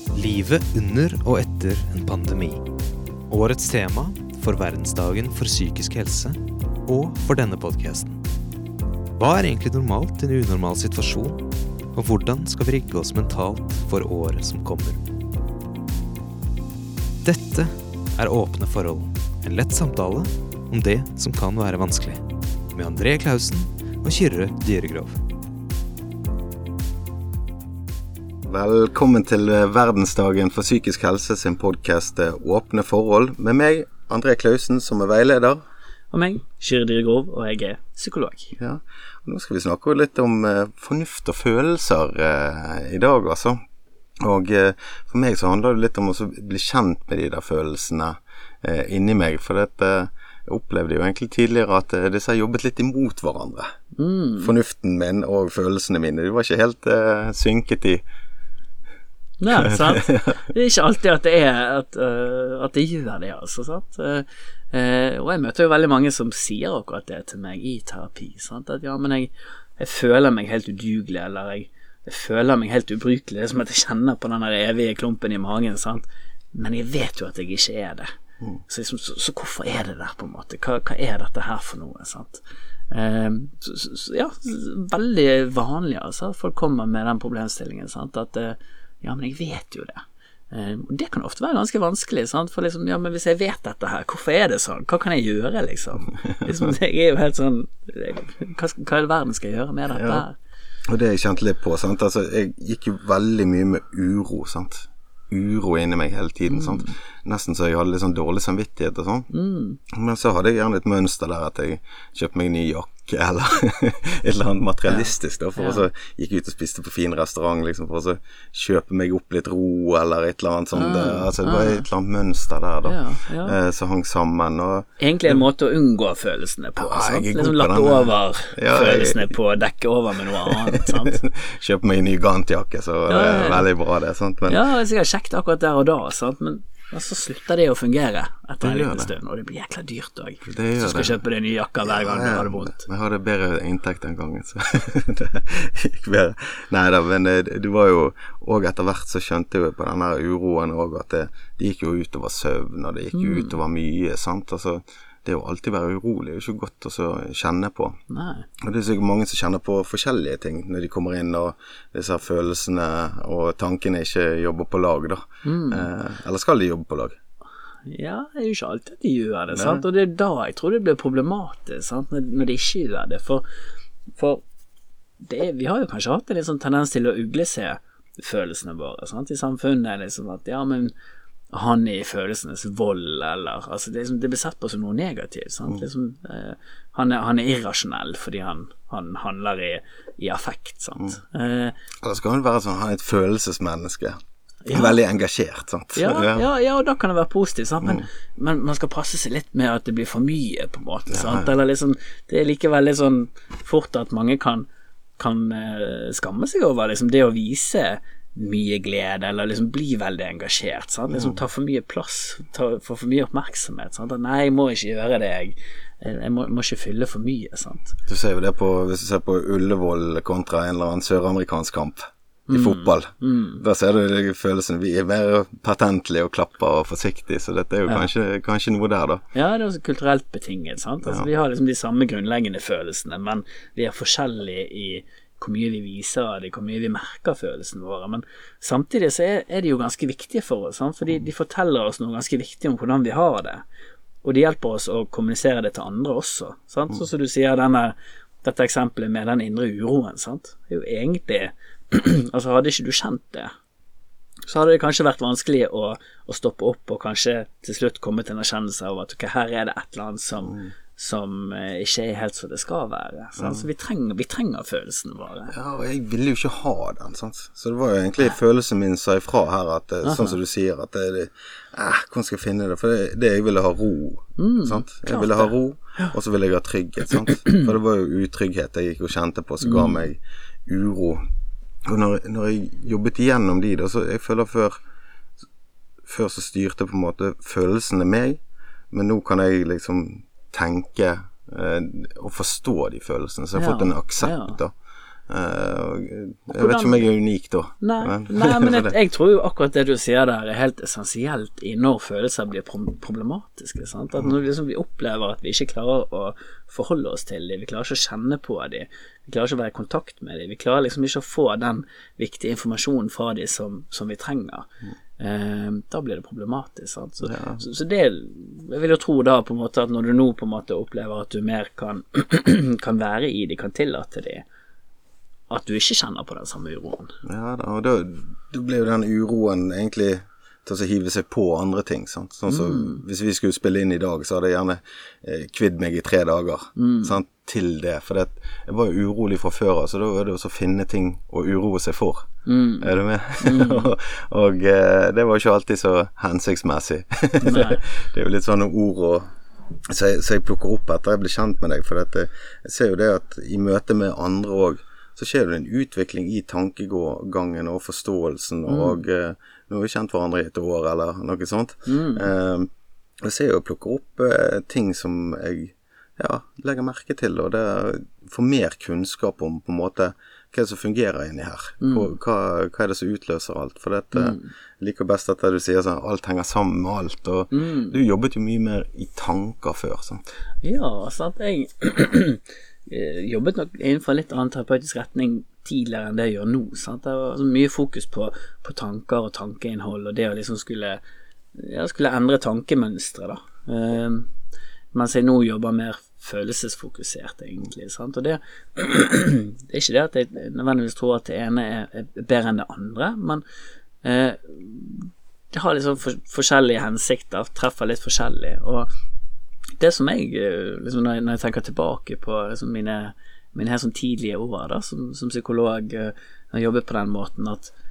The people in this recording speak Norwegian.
Livet under og etter en pandemi. Årets tema for verdensdagen for psykisk helse, og for denne podkasten. Hva er egentlig normalt i en unormal situasjon, og hvordan skal vi rigge oss mentalt for året som kommer? Dette er Åpne forhold, en lett samtale om det som kan være vanskelig, med André Klausen og Kyrre Dyregrov. Velkommen til verdensdagen for psykisk helse sin podkast Åpne forhold, med meg, André Klausen, som er veileder. Og meg, Kyrre Dyregrov, og jeg er psykolog. Ja, Nå skal vi snakke litt om eh, fornuft og følelser eh, i dag, altså. Og eh, for meg så handler det litt om å bli kjent med de der følelsene eh, inni meg. For dette, jeg opplevde jo egentlig tidligere at eh, disse har jobbet litt imot hverandre. Fornuften min og følelsene mine. De var ikke helt eh, synket i. Nei, sant? Det er ikke alltid at det er at, uh, at det gjør det, altså. Sant? Eh, eh, og jeg møter jo veldig mange som sier akkurat det til meg i terapi. Sant? At ja, men jeg, jeg føler meg helt udugelig, eller jeg, jeg føler meg helt ubrukelig. Det er som at jeg kjenner på den evige klumpen i magen. Sant? Men jeg vet jo at jeg ikke er det. Så, liksom, så, så hvorfor er det der, på en måte? Hva, hva er dette her for noe? Sant? Eh, så, så, så, ja, veldig vanlig, altså. Folk kommer med den problemstillingen. Sant? At eh, ja, men jeg vet jo det. Eh, og det kan ofte være ganske vanskelig, sant? for liksom, ja, men hvis jeg vet dette her, hvorfor er det sånn? Hva kan jeg gjøre, liksom? liksom jeg er jo helt sånn Hva, hva i verden skal jeg gjøre med dette Ja. her? Og det jeg kjente litt på. sant? Altså, Jeg gikk jo veldig mye med uro. sant? Uro inni meg hele tiden. sant? Nesten så jeg hadde litt sånn dårlig samvittighet og sånn. Men så hadde jeg gjerne et mønster der at jeg kjøpte meg en ny jakke, eller et eller annet materialistisk. da, For å så gikk jeg ut og spiste på fin restaurant liksom, for å så kjøpe meg opp litt ro, eller et eller annet sånt. altså, det var et eller annet mønster der da, Ja, ja. eh, som hang sammen. og Egentlig en måte å unngå følelsene på. Ja, jeg er Liksom lappe over Ja, jeg- følelsene på å dekke over med noe annet. Sant? Kjøpe meg en ny Gant-jakke, så det Ja, ja, er veldig bra, det. sant? Men Ja, det er sikkert kjekt akkurat der og da, sant? men ja, så slutter det å fungere etter en liten stund, og det blir jækla dyrt òg. Så skal det. kjøpe deg nye jakker hver gang du har det vondt. Vi hadde bedre inntekt den gangen, så det gikk bedre. Nei da, men det, det var jo Og etter hvert så skjønte jeg jo på den uroen òg at det, det gikk jo utover søvn, og det gikk Mm. jo utover mye, sant. Altså, det å alltid være urolig er jo ikke godt å kjenne på. Nei. Og det er sikkert mange som kjenner på forskjellige ting når de kommer inn, og disse følelsene og tankene ikke jobber på lag, da. Mm. Eh, eller skal de jobbe på lag? Ja, det er jo ikke alltid de gjør det, sant? og det er da jeg tror det blir problematisk, sant? Når, de ikke gjør det. For, for det, vi har jo kanskje hatt en litt sånn tendens til å uglese følelsene våre sant? i samfunnet. Liksom at ja, men han er i følelsenes vold, eller altså det, liksom, det blir sett på som noe negativt. Sant? Liksom, eh, han, er, han er irrasjonell fordi han, han handler i, i affekt. Sant? Eh, Eller skal han være sånn, han er et følelsesmenneske? Veldig engasjert, sant? Ja, ja, ja, og da kan det være positivt, sant? Men, men man skal passe seg litt med at det blir for mye, på en måte. Sant? Eller liksom, det er likevel litt sånn fort at mange kan, kan eh, skamme seg over liksom, det å vise mye glede, eller liksom bli veldig engasjert. Sant? Liksom ta for mye plass, ta, få for mye oppmerksomhet. Sant? Nei, jeg må ikke gjøre det, jeg. Jeg må, må ikke fylle for mye. Sant? Du ser jo det på, hvis du ser på Ullevål kontra en eller annen søramerikansk kamp i fotball. Da ser du følelsen Vi er mer patentlige og klapper og forsiktige, så dette er jo kanskje, kanskje noe der, da. Ja, det er også kulturelt betinget. Sant? Altså, Vi har liksom de samme grunnleggende følelsene, men vi er forskjellige i hvor mye vi viser av det, hvor mye vi merker følelsene våre. Men samtidig så er, er de jo ganske viktige for oss, sant? fordi de forteller oss noe ganske viktig om hvordan vi har det. Og det hjelper oss å kommunisere det til andre også. Sant? Sånn som du sier, denne, dette eksempelet med den indre uroen. Sant? Det er jo egentlig Altså, hadde ikke du kjent det, så hadde det kanskje vært vanskelig å, å stoppe opp og kanskje til slutt komme til en erkjennelse av at ok, her er det et eller annet som, som eh, ikke er helt som det skal være. sant? Så vi trenger, vi trenger følelsene våre. Ja, og jeg ville jo ikke ha den, sant. Så det var jo egentlig følelsen min sa ifra her, at eh, sånn som du sier, at det, eh, Hvordan skal jeg finne det? For det, det jeg ville ha ro, sant. Jeg ville ha ro, og så ville jeg ha trygghet, sant. For det var jo utrygghet jeg gikk og kjente på, som ga meg uro Og når, når jeg jobbet igjennom de, da, så jeg føler før Før så styrte på en måte følelsene meg, men nå kan jeg liksom tenke eh, og forstå de følelsene. Så jeg har Ja, fått en aksept, ja. da. Eh, jeg vet ikke om jeg er unik da. Nei, Men- nei, men jeg, jeg tror jo akkurat det du sier der er helt essensielt i når følelser blir pro- problematiske. Sant? At når liksom vi opplever at vi ikke klarer å forholde oss til dem, vi klarer ikke å kjenne på dem, vi klarer ikke å være i kontakt med dem, vi klarer liksom ikke å få den viktige informasjonen fra dem som, som vi trenger. Eh, da blir det problematisk. Så, så, så det Jeg vil jo tro da på en måte at når du nå på en måte opplever at du mer kan, kan være i de, kan tillate de, at du ikke kjenner på den samme uroen. Ja da, og da, da blir jo den uroen egentlig til å hive seg på andre ting. Sant? Sånn som Hvis vi skulle spille inn i dag, så hadde jeg gjerne eh, kvidd meg i tre dager sant? til det. For det, jeg var jo urolig fra før av, så da var det å finne ting å uroe seg for. Er du med? og og eh, det var ikke alltid så hensiktsmessig. det, det er jo litt sånne ord og så jeg, så jeg plukker opp etter jeg blir kjent med deg. For dette, jeg ser jo det at i møte med andre òg, så skjer det en utvikling i tankegangen og forståelsen. Og eh, nå har jo kjent hverandre i et år, eller noe sånt. Eh, jeg ser jo og plukker opp eh, ting som jeg ja, legger merke til, og det får mer kunnskap om på en måte hva er det som fungerer inni her. Hva, hva, hva er det som utløser alt? For dette, jeg liker best at du sier sånn alt henger sammen med alt. Og du jobbet jo mye mer i tanker før. sant? Ja, sant. Jeg eh, jobbet nok innenfor en litt annen terapeutisk retning tidligere enn det jeg gjør nå. Sant? Det var mye fokus på, på tanker og tankeinnhold, og det å liksom skulle, ja, skulle endre tankemønstre, da. Um, mens jeg nå jobber mer følelsesfokusert, egentlig. Sant? Og det, det er ikke det at jeg nødvendigvis tror at det ene er bedre enn det andre, men eh, det har liksom for, forskjellige hensikter, treffer litt forskjellig. Og det som jeg, eh, liksom når, jeg når jeg tenker tilbake på liksom mine, mine helt sånn tidlige år da, som, som psykolog, har når jobbet på den måten, at